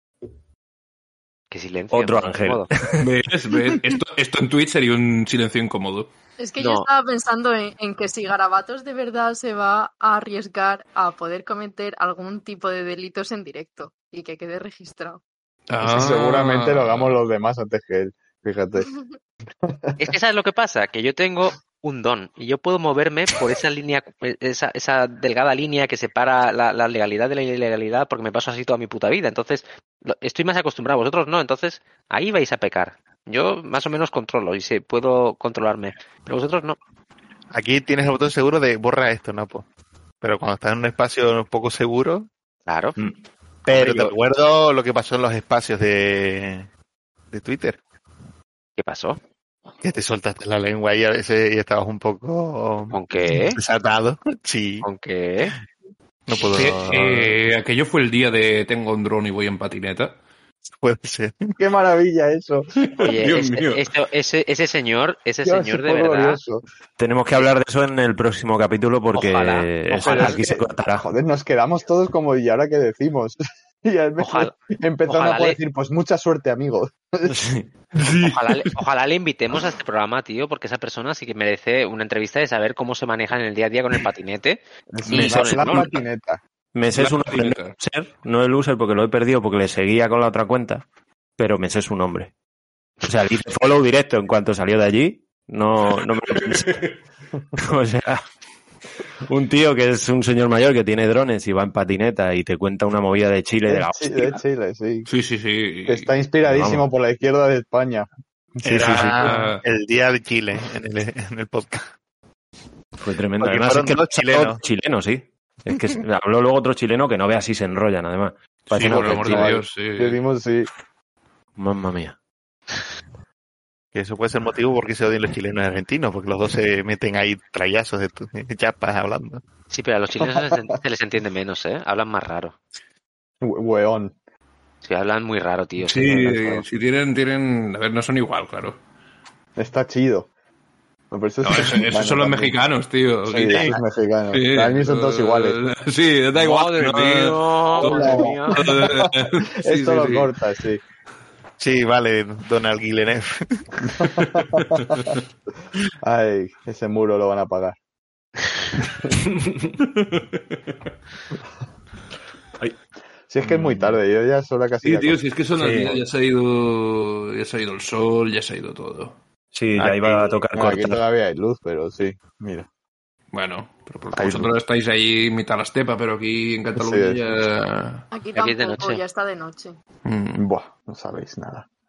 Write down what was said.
Qué silencio. Otro madre, ángel. modo. ¿Ves? ¿Ves? Esto, esto en Twitch sería un silencio incómodo. Es que No. yo estaba pensando en, en que si Garabatos de verdad se va a arriesgar a poder cometer algún tipo de delitos en directo y que quede registrado. Ah. Es que seguramente lo hagamos los demás antes que él. Fíjate. Es que sabes lo que pasa, que yo tengo un don y yo puedo moverme por esa línea, esa, esa delgada línea que separa la, la legalidad de la ilegalidad porque me paso así toda mi puta vida. Entonces, lo- estoy más acostumbrado, vosotros no, entonces ahí vais a pecar. Yo más o menos controlo y sé, puedo controlarme, pero vosotros no. Aquí tienes el botón seguro de borra esto, Napo. Pero cuando estás en un espacio poco seguro. Claro. Pero te Yo- recuerdo lo que pasó en los espacios de, de Twitter. ¿Qué pasó? Que te soltaste la lengua y a veces y estabas un poco. ¿Con qué? Desatado. Sí. ¿Con qué? No puedo. Eh, eh, aquello fue el día de tengo un dron y voy en patineta. Puede ser. Qué maravilla eso. Oye, Dios ese, mío. esto- ese, ese señor, ese Dios, señor qué de verdad. glorioso. Tenemos que hablar de eso en el próximo capítulo porque Ojalá, es- ojalá. aquí se cortará. Joder, nos quedamos todos como, ¿y ahora qué decimos? Y al- Ojalá- empezaron ojalá a poder le- decir, pues mucha suerte, amigo. Ojalá, le- ojalá le invitemos a este programa, tío, porque esa persona sí que merece una entrevista de saber cómo se maneja en el día a día con el patinete. Me Y con el la dron. patineta. Me sé La su nombre, no el user, no el user porque lo he perdido porque le seguía con la otra cuenta, pero me sé su nombre. O sea, le hice follow directo en cuanto salió de allí. No, no me lo pensé. O sea, un tío que es un señor mayor que tiene drones y va en patineta y te cuenta una movida de Chile de la Sí, de Chile, sí. Sí, sí, sí. Que está inspiradísimo Vamos. por la izquierda de España. Sí, sí, sí. Era El día de Chile en el, en el podcast. Fue tremendo. Porque Además, es fueron que dos chileno. chilenos. chileno, sí. Es que habló luego otro chileno que no veas si se enrollan, además. Parece Sí, una por el amor de auténtica- Dios, sí. Le dimos, sí. Mamma mía. Que eso puede ser motivo porque se odian los chilenos y argentinos, porque los dos se meten ahí trayazos de, de chapas hablando. Sí, pero a los chilenos se les en- se les entiende menos, ¿eh? Hablan más raro. Hue- Hueón. Sí, hablan muy raro, tío. Sí, eh, sí, tienen, tienen. A ver, no son igual, claro. Está chido. No, pero eso No, eso- esos son los mexicanos, tío. Sí, esos mexicanos. Para mí son todos iguales. Eh, Sí, da igual. Madre ¿no? mía, madre mía. Sí, Esto sí, lo sí. corta, sí. Sí, vale, Donald Guillenev. Ay, ese muro lo van a pagar. Si es que es muy tarde, yo ya es hora casi. Mm. Sí, de tío, si es que son las Sí. 10, ya se ha ido. Ya se ha ido el sol, ya se ha ido todo. Sí, ya Aquí- iba a tocar Bueno, aquí cortar. todavía hay luz, pero sí, mira. Bueno, pero porque Ahí- vosotros estáis ahí mitad la estepa, pero aquí en Cataluña Sí, ya. Mm. Aquí Aquí es de tampoco, noche. ya está de noche. Buah, no sabéis nada.